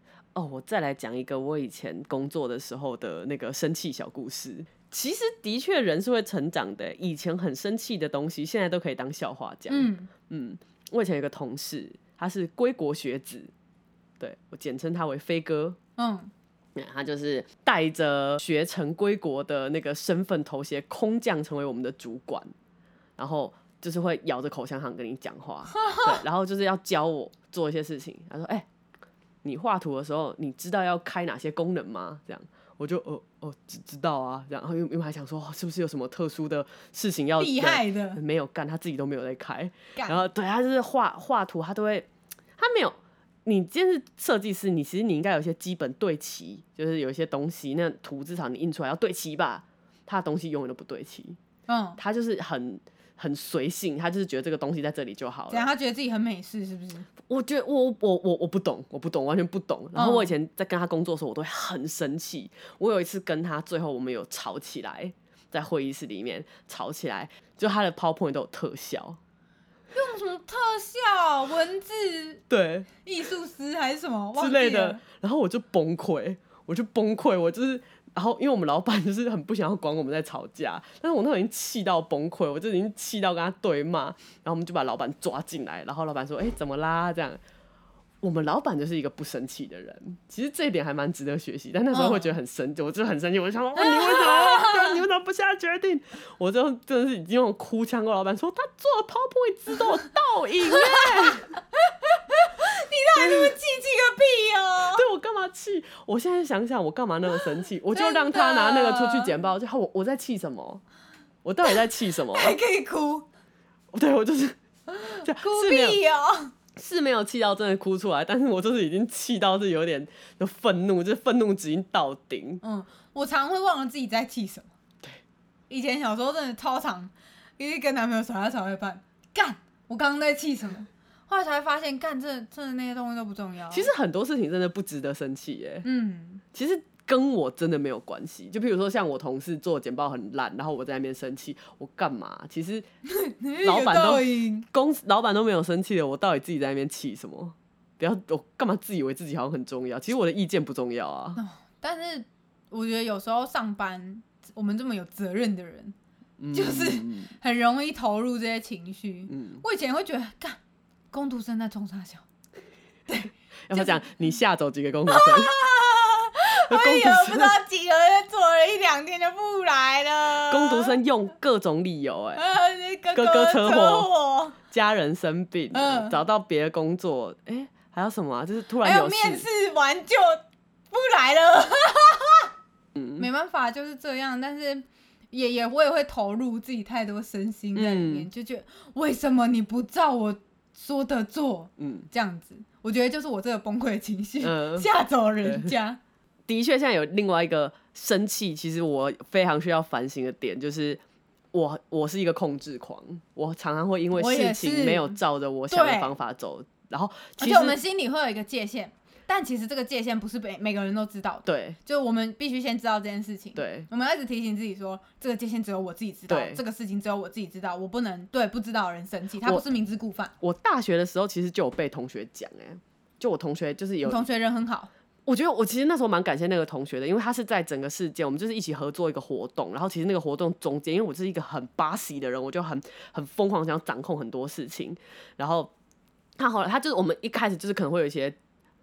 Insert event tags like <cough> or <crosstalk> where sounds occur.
哦，我再来讲一个我以前工作的时候的那个生气小故事。其实的确人是会成长的，以前很生气的东西，现在都可以当笑话讲。嗯，嗯我以前有一个同事，他是归国学子，对我简称他为飞哥。嗯，那他就是带着学成归国的那个身份头衔，空降成为我们的主管，然后就是会咬着口香糖跟你讲 <laughs> 话，对，然后就是要教我做一些事情。他说：“哎、你画图的时候，你知道要开哪些功能吗？”这样。我就哦哦知知道啊，这样然后又又还想说、哦是不是有什么特殊的事情要厉害的没有干，他自己都没有在开，干然后对他就是画画图，他都会，他没有。你既然是设计师，你其实你应该有一些基本对齐，就是有一些东西，那图至少你印出来要对齐吧。他的东西永远都不对齐，嗯，他就是很很随性，他就是觉得这个东西在这里就好怎样？了。他觉得自己很美式是不 <laughs> 是？我觉得我我我我不懂，我不懂，完全不懂。然后嗯我以前在跟他工作的时候，我都会很生气。我有一次跟他，最后我们有吵起来，在会议室里面吵起来，就他的 PowerPoint 都有特效，用什么特效、文字、对，艺术师还是什么之忘记类了的，然后我就崩溃，我就崩溃，我就是，然后因为我们老板就是很不想要管我们在吵架，但是我那时候已经气到崩溃，我就已经气到跟他对骂，然后我们就把老板抓进来，然后老板说：“哎、怎么啦？”这样，我们老板就是一个不生气的人，其实这一点还蛮值得学习，但那时候会觉得很生气，我就很生气，我就想说：“哦哇，你为什 <laughs> 么？你为什么不下决定？”我就真的是已经用哭腔跟老板说：“他做的 PowerPoint 字都有倒影耶。”你让你们气气个屁哦！ <laughs> 对我干嘛气？我现在想想，我干嘛那么生气？我就真让他拿那个出去的剪报，就好我我在气什么？我到底在气什么？ <laughs> 还可以哭，对我就是这样，哭是没有屁哦！是没有气到真的哭出来，但是我就是已经气到是有点就愤怒，就是愤怒值已经到顶。嗯，我常会忘了自己在气什么。对，以前小时候真的超常，因为跟男朋友吵架吵到一半，干，我刚刚在气什么？后来才会发现，干，真的真的那些东西都不重要。其实，很多事情真的不值得生气耶、嗯，其实跟我真的没有关系。就比如说像我同事做简报很烂，然后我在那边生气，我干嘛？其实老板都有倒影公司老板都没有生气了，我到底自己在那边气什么？不要，我干嘛自以为自己好像很重要？其实我的意见不重要啊。哦但是我觉得有时候上班，我们这么有责任的人，就是嗯很容易投入这些情绪。嗯，我以前会觉得，干，工读生在冲啥笑，要不要讲你吓走几个工读生？ <laughs> 那 <laughs> 我工以读为哎我不生知道几个人做了一两天就不来了。工读生用各种理由、哎，呃，哥哥哥车车祸，家人生病，嗯找到别的工作，哎、还有什么、啊？就是突还然有事，哎面试完就不来了。嗯没办法，就是这样。但是也也我也会投入自己太多身心在里面，嗯就觉得为什么你不照我说的做 <laughs> 嗯，这样子？我觉得就是我这个崩溃的情绪嗯吓、走人家。的确，现在有另外一个生气，其实我非常需要反省的点就是。我我是一个控制狂，我常常会因为我也事是情没有照着我想的对方法走，然后其而且实我们心里会有一个界限，但其实这个界限不是每每个人都知道的，对就我们必须先知道这件事情。对我们要一直提醒自己说，这个界限只有我自己知道，对这个事情只有我自己知道，我不能对不知道的人生气，他我不是明知故犯。我大学的时候其实就有被同学讲哎、就我同学就是你有，同学人很好，我觉得我其实那时候蛮感谢那个同学的，因为他是在整个事件，我们就是一起合作一个活动，然后其实那个活动中间，因为我是一个很巴西的人，我就很很疯狂想掌控很多事情，然后他后来他就是我们一开始就是可能会有一些